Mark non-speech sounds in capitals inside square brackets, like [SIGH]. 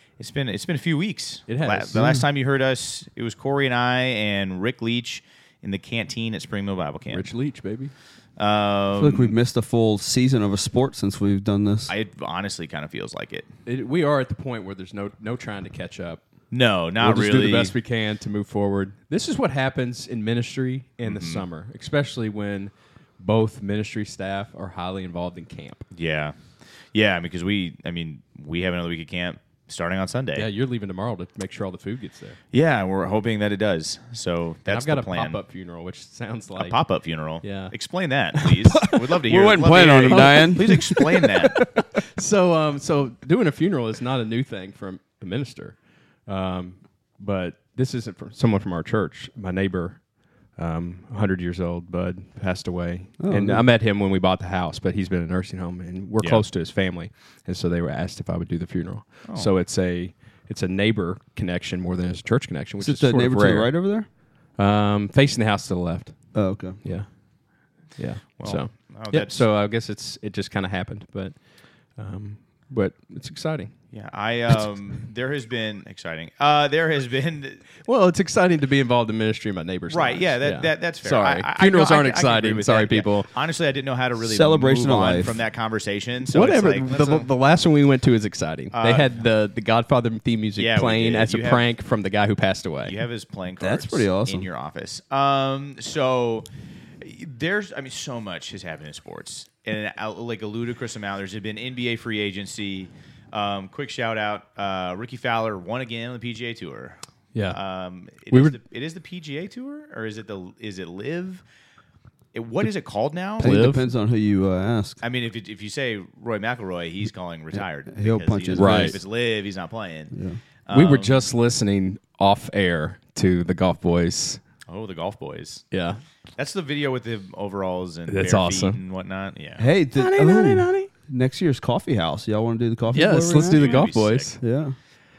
it's been it's been a few weeks. It has. Mm-hmm. the last time you heard us, it was Corey and I and Rick Leach in the canteen at Spring Mill Bible Camp. Rich Leach, baby. Um, Look, we've missed a full season of a sport since we've done this. I- it honestly kind of feels like it. It, we are at the point where there's no no trying to catch up. No, not we'll just really. do the best we can to move forward. This is what happens in ministry in Mm-hmm. the summer, especially when both ministry staff are highly involved in camp. yeah, yeah, because we, I mean, we have another week of camp starting on Sunday. Yeah, you're leaving tomorrow to make sure all the food gets there. Yeah, and we're hoping that it does. So And that's I've got the a plan. pop up funeral, which sounds A like pop-up funeral. Yeah. Explain that, [LAUGHS] please. We'd love to hear. wasn't love to planning hear on it. it, Diane. Please explain [LAUGHS] that. so um so doing a funeral is not a new thing from a minister um but this isn't from someone from our church my neighbor um 100 years old bud passed away Oh, and i met him when we bought the house but he's been in a nursing home and we're Yeah. close to his family and so they were asked if i would do the funeral Oh. so it's a it's a neighbor connection more than it's a church connection which Is it is, the sort neighbor of to the rare. right over there? um facing the house to the left Oh, okay. yeah. Yeah. Well, so oh, Yep, that's- so I guess it's it just kind of happened, but um, but it's exciting. yeah, I um, there has been exciting. Uh, there has been Well, it's exciting to be involved in ministry in my neighbor's right. lives. Yeah, that, that that's fair. Sorry. I- I- I Funerals know- I aren't can- I can agree exciting. with Sorry that, yeah. people. Celebration I didn't know how to really Celebration move of on life. from that conversation. So Whatever. It's like, the, the last one we went to is exciting. Uh, they had the the Godfather theme music yeah, we playing did. as You a have- prank from the guy who passed away. You have his playing cards. That's pretty awesome. in your office. Um, so there's, I mean, so much has happened in sports, and uh, like a ludicrous amount. There's been NBA free agency. Um, quick shout out, uh, Ricky Fowler won again on the PGA Tour. Yeah. Um, it We is were- the, it is the PGA Tour, or is it the is it Live? It, what is it called now? I think it Live? depends on who you uh, ask. I mean, if it, if you say Roy McIlroy, he's calling retired. He'll because punch he his doesn't- Right. If it's Live, he's not playing. we um, were just listening off air to the Golf Boys. Oh, the golf boys. Yeah. That's the video with the overalls and That's bare awesome. feet and whatnot. Yeah. Hey, the, Honey, honey, oh, honey. next year's coffee house. Y'all want to do the coffee? Yes, Boy let's do the reunion? That'd Golf be Boys. sick. Yeah.